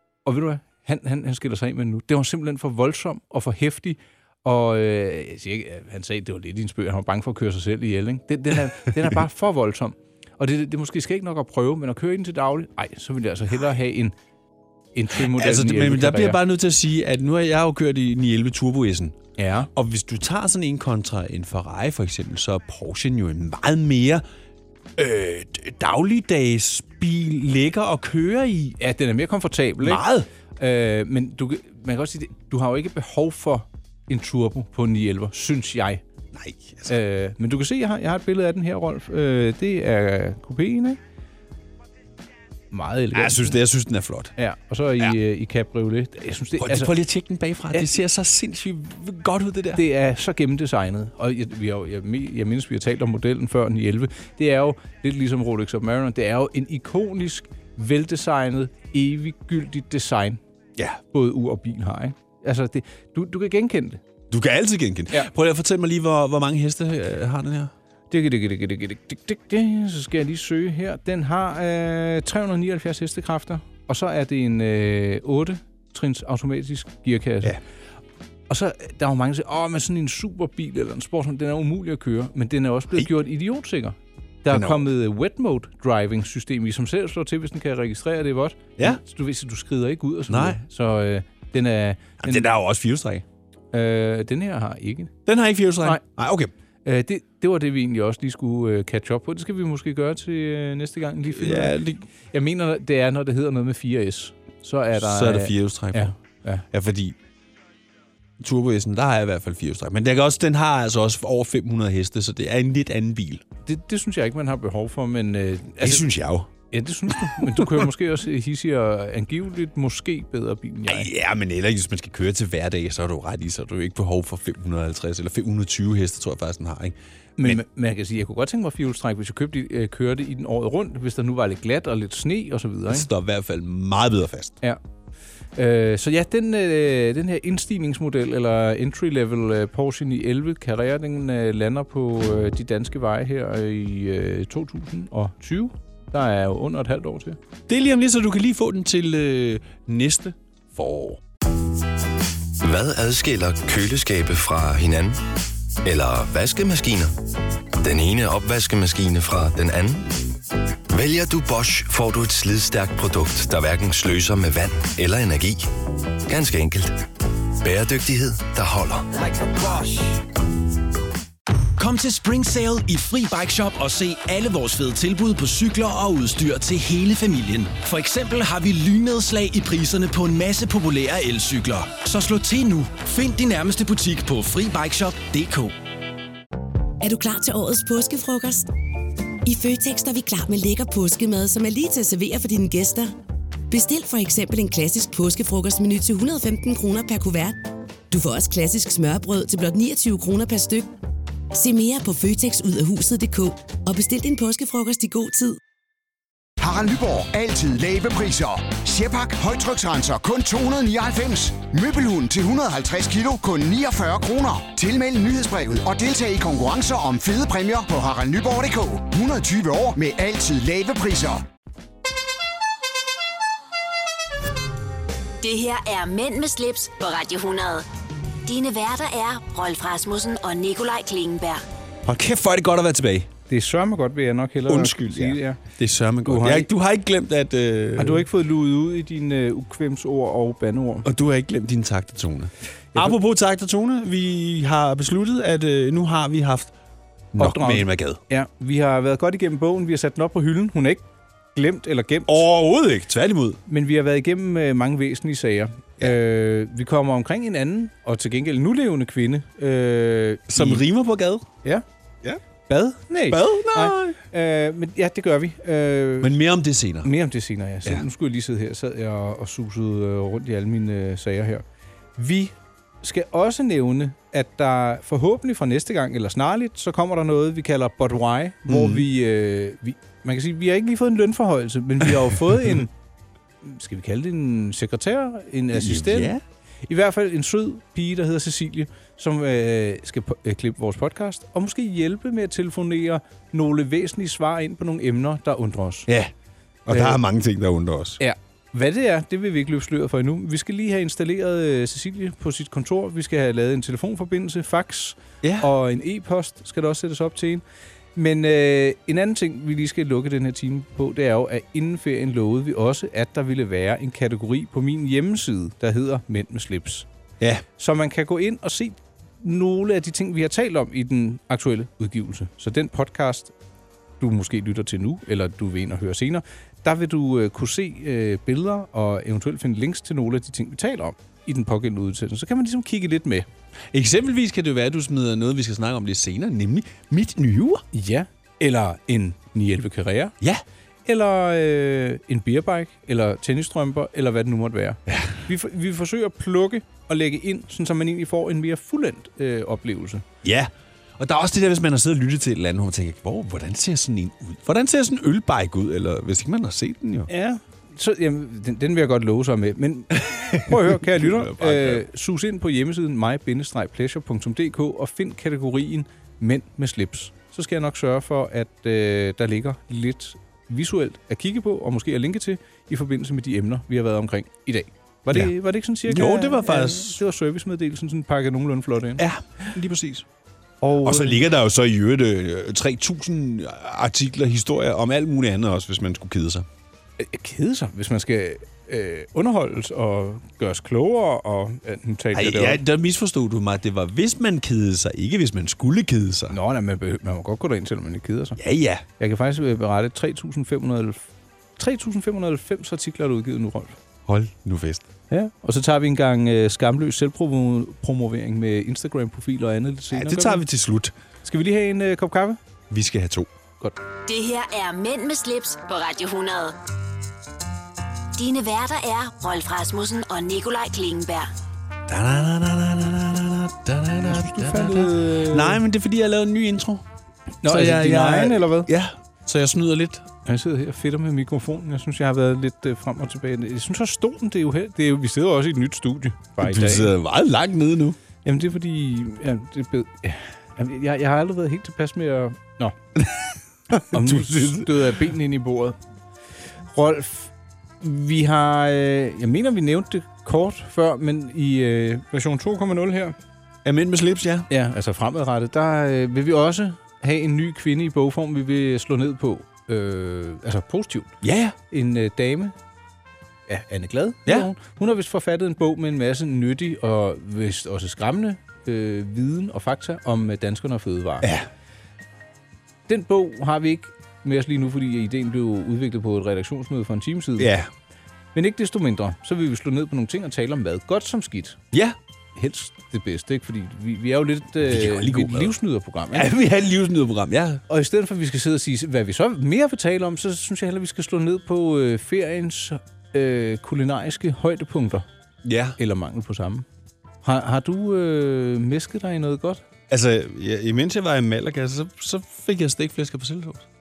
Og ved du hvad? Han, han, han skiller sig af med den nu. Det var simpelthen for voldsom og for hæftig. Og øh, jeg siger ikke, at han sagde, at det var lidt i en spøg. Han var bange for at køre sig selv ihjel. Ikke? Den, den, er, den er bare for voldsom. Og det, det er måske skal ikke nok at prøve, men at køre i den til daglig, nej, så vil jeg altså hellere have en, en trimodel. Altså, det, 911 men der bliver jeg Carrera. bare nødt til at sige, at nu har jeg jo kørt i 911 Turbo S'en. Ja. Og hvis du tager sådan en kontra en Ferrari for eksempel, så er Porsche jo en meget mere øh, d- dagligdags bil, lækker at køre i. ja, den er mere komfortabel. Ikke? Meget. Øh, men du, kan- man kan også sige, det, du har jo ikke behov for en turbo på en 911, synes jeg. Nej, altså. Øh, men du kan se, jeg har, jeg har et billede af den her, Rolf. Øh, det er kupéen, ikke? Meget elegant. Jeg synes, det, jeg synes, den er flot. Ja, og så i, ja. øh, i cabriolet. Jeg synes, det, Prøv, altså, altså, prøv lige at tjekke den bagfra. Det ser så sindssygt godt ud, det der. det er så gennemdesignet. Og jeg, vi har, jo- jeg, me- jeg mindes, vi har talt om modellen før, den i 11. Det er jo, lidt ligesom Rolex Submariner, det er jo en ikonisk, veldesignet, eviggyldigt design, Ja. både ur og bil har, ikke? Altså, det, du, du kan genkende det. Du kan altid genkende. Ja. Ja. Prøv lige at fortælle mig lige, hvor, hvor mange heste øh, har den her? Dig, dig, dig, dig, dig, dig, dig, dig, dig. Så skal jeg lige søge her. Den har øh, 379 hestekræfter, og så er det en øh, 8-trins automatisk gearkasse. Ja. Og så, øh, der er jo mange, der siger, åh, men sådan en superbil eller en sportsvogn, den er umulig at køre, men den er også blevet Ej. gjort idiotsikker. Der er Den er- kommet øh, wet mode driving system, i som selv slår til, hvis den kan registrere det vådt. Ja. Så Du, ved, så du skrider ikke ud og sådan Nej. noget. Så øh, den er... Jamen, den, der er jo også firehjulstræk. øh, den her har ikke Den har ikke firehjulstræk? Nej. Nej, okay. Øh, det, det var det, vi egentlig også lige skulle øh, catch up på. Det skal vi måske gøre til øh, næste gang. Lige finde ud af. Ja, det, Jeg mener, det er, når det hedder noget med 4S. Så er der... så er der øh, firehjulstræk. Ja, på. ja. ja, fordi Turbo S'en, der har jeg i hvert fald firehjulstræk. Men den, kan også, den har altså også over 500 heste, så det er en lidt anden bil. Det Det, det synes jeg ikke, man har behov for, men... Øh, altså, synes jeg jo. ja, det synes du. Men du kører måske også hissig og angiveligt måske bedre bil end jeg. Ja, men heller ikke, hvis man skal køre til hverdag, så er du ret i, så er du ikke behov for 550 eller 520 heste, tror jeg faktisk, den har. Ikke? Men, men man kan sige, jeg kunne godt tænke mig fjolstræk, hvis jeg købte, i- øh, kørte i den året rundt, hvis der nu var lidt glat og lidt sne og så videre. Den Ikke? står i hvert fald meget bedre fast. Ja. Øh, så ja, den, øh, den her indstigningsmodel, eller entry-level øh, Porsche 911 Carrera, den øh, lander på øh, de danske veje her øh, i øh, 2020. Der er jo under et halvt år til. Det er lige om lidt, så du kan lige få den til øh, næste forår. Hvad adskiller køleskabe fra hinanden? Eller vaskemaskiner? Den ene opvaskemaskine fra den anden? Vælger du Bosch, får du et slidstærkt produkt, der hverken sløser med vand eller energi. Ganske enkelt. Bæredygtighed, der holder. Kom til Spring Sale i Fri Bike Shop og se alle vores fede tilbud på cykler og udstyr til hele familien. For eksempel har vi lynnedslag i priserne på en masse populære elcykler. Så slå til nu. Find din nærmeste butik på FriBikeShop.dk. Er du klar til årets påskefrokost? I Føtex er vi klar med lækker påskemad, som er lige til at servere for dine gæster. Bestil for eksempel en klassisk påskefrokostmenu til 115 kroner per kuvert. Du får også klassisk smørbrød til blot 29 kroner per styk. Se mere på føtexudafhuset.dk og bestil din påskefrokost i god tid. Harald Nyborg. Altid lave priser. Sjehpak. Højtryksrenser. Kun 299. Møbelhund til 150 kilo. Kun 49 kroner. Tilmeld nyhedsbrevet og deltag i konkurrencer om fede præmier på haraldnyborg.dk. 120 år med altid lave priser. Det her er Mænd med slips på Radio 100. Dine værter er Rolf Rasmussen og Nikolaj Klingenberg. Hold kæft, hvor er det godt at være tilbage. Det er sørme godt, vil jeg nok hellere Undskyld, sige. Ja. Det er sørme godt. har Du har, ikke- ikke, du har ikke glemt, at... Øh, Har du ikke fået luet ud i dine øh, ukvemsord og bandeord? Og du har ikke glemt din takt og tone. Apropos takt og tone, vi har besluttet, at øh, nu har vi haft nok Opdrag. med en magad. Ja, vi har været godt igennem bogen. Vi har sat den op på hylden. Hun er ikke glemt eller gemt. Overhovedet ikke, tværtimod. Men vi har været igennem øh, mange væsentlige sager. Ja. Øh, vi kommer omkring en anden, og til gengæld nulevende kvinde. Øh, Som i- rimer på gade. Ja. Ja. Bad? Nej. Bad? Nej. Øh, men ja, det gør vi. Øh, men... Men mere om det senere. Mere om det senere, ja. Så ja. Ja. Nu skulle jeg lige sidde her. Sad jeg og, og susede øh, rundt i alle mine øh, sager her. Vi skal også nævne, at der forhåbentlig fra næste gang, eller snarligt, så kommer der noget, vi kalder But Why, Mhm. mm. hvor vi, øh, vi... Man kan sige, vi har ikke lige fået en lønforhøjelse, men vi har jo fået en... Skal vi kalde det en sekretær? En assistent? Ja. I hvert fald en sød pige, der hedder Cecilie, som øh, skal po- øh, klippe vores podcast, og måske hjælpe med at telefonere nogle væsentlige svar ind på nogle emner, der undrer os. Ja, og Øh. der er mange ting, der undrer os. Ja. Hvad det er, det vil vi ikke løbe sløret for endnu. Vi skal lige have installeret øh, Cecilie på sit kontor. Vi skal have lavet en telefonforbindelse, fax Ja. og en e-post skal der også sættes op til en. Men øh, en anden ting, vi lige skal lukke den her time på, det er jo, at inden ferien lovede vi også, at der ville være en kategori på min hjemmeside, der hedder Mænd med slips. Ja, Så man kan gå ind og se nogle af de ting, vi har talt om i den aktuelle udgivelse. Så den podcast, du måske lytter til nu, eller du vil ind og høre senere, der vil du øh, kunne se øh, billeder og eventuelt finde links til nogle af de ting, vi taler om i den pågældende udsendelse. Så kan man ligesom kigge lidt med. Eksempelvis kan det jo være, at du smider noget, vi skal snakke om lidt senere, nemlig mit nye ur. Ja. Eller en 911 Carrera, Ja. eller øh, en beerbike, eller tennisstrømper, eller hvad det nu måtte være. Ja. Vi, for, vi forsøger at plukke og lægge ind, sådan, så man egentlig får en mere fuldendt øh, oplevelse. Ja. Og der er også det der, hvis man har siddet og lyttet til et eller andet, hvor man tænker, hvor, hvordan ser sådan en ud? Hvordan ser sådan en ølbike ud? Eller hvis ikke man har set den jo. Ja. Så, jamen, den, den vil jeg godt love sig med. Men prøv at høre, kære Det lytter. er bare Øh, sus ind på hjemmesiden my-pleasure.dk og find kategorien Mænd med slips. Så skal jeg nok sørge for, at øh, der ligger lidt visuelt at kigge på, og måske at linke til, i forbindelse med de emner, vi har været omkring i dag. Var det, ja. var det ikke sådan cirka? Jo, det var øh, faktisk- det var servicemeddelelsen, sådan pakket nogenlunde flot ind. Ja, lige præcis. Og, Og så ligger der jo så i øvrigt øh, 3.000 artikler, historier om alt muligt andet også, hvis man skulle kede sig. øh, kede sig, hvis man skal øh, underholdes og gøres klogere. Og, øh, nu talte Ej, jeg det ja, op. der misforstod du mig. Det var, hvis man kede sig, ikke hvis man skulle kede sig. Nå, nej, man, behøver, man må godt gå derind, selvom man ikke keder sig. Ja, ja. Jeg kan faktisk øh, berette 3.590 3.590 artikler, der er udgivet nu, Rolf. Hold nu fest. Ja. Og så tager vi en gang øh, skamløs selvpromovering med Instagram-profiler og andet lidt Ja, senere. det gør tager vi til slut. Skal vi lige have en øh, kop kaffe? Vi skal have to. Det her er Mænd med slips på Radio 100. Dine værter er Rolf Rasmussen og Nikolaj Klingenberg. Nej, men det er, fordi jeg har lavet en ny intro. Nå, så altså, jeg, din jeg, egen, eller hvad? Ja, så jeg snyder lidt. Jeg sidder her og fedter med mikrofonen. Jeg synes, jeg har været lidt øh, frem og tilbage. Jeg synes også, stolen, det er jo her. Det er jo, vi sidder jo også i et nyt studie. Bare i Du dag. sidder meget langt nede nu. Jamen, det er fordi... Ja, det er bed... ja. Jamen, jeg, jeg har aldrig været helt tilpas med at... Nå. Og nu støder jeg benene ind i bordet. Rolf, vi har... Øh, jeg mener, vi nævnte det kort før, men i øh, version 2.0 her... Er mænd med slips, ja. Ja, altså fremadrettet, der øh, vil vi også have en ny kvinde i bogform, vi vil slå ned på. Øh, altså positivt Ja, ja. en øh, dame, ja, Anne Glad, Ja. hedder hun. hun har vist forfattet en bog med en masse nyttig og vist også skræmmende øh, viden og fakta om øh, danskerne og fødevarer. Ja. Den bog har vi ikke med os lige nu, fordi ideen blev udviklet på et redaktionsmøde for en time siden. Ja. Men ikke desto mindre, så vil vi slå ned på nogle ting og tale om mad. Godt som skidt. Ja. Helst det bedste, ikke? Fordi vi, vi er jo lidt øh, kan jo lige god et mad. livsnyderprogram. Ikke? Ja, vi har et livsnydeprogram, ja. Og i stedet for, at vi skal sidde og sige, hvad vi så mere vil tale om, så synes jeg heller, at vi skal slå ned på øh, feriens øh, kulinariske højdepunkter, Ja. eller mangel på samme. Har, har du øh, misket dig i noget godt? Altså, ja, imens jeg var i Malaga, så, så fik jeg stikflæsker på sildesovs.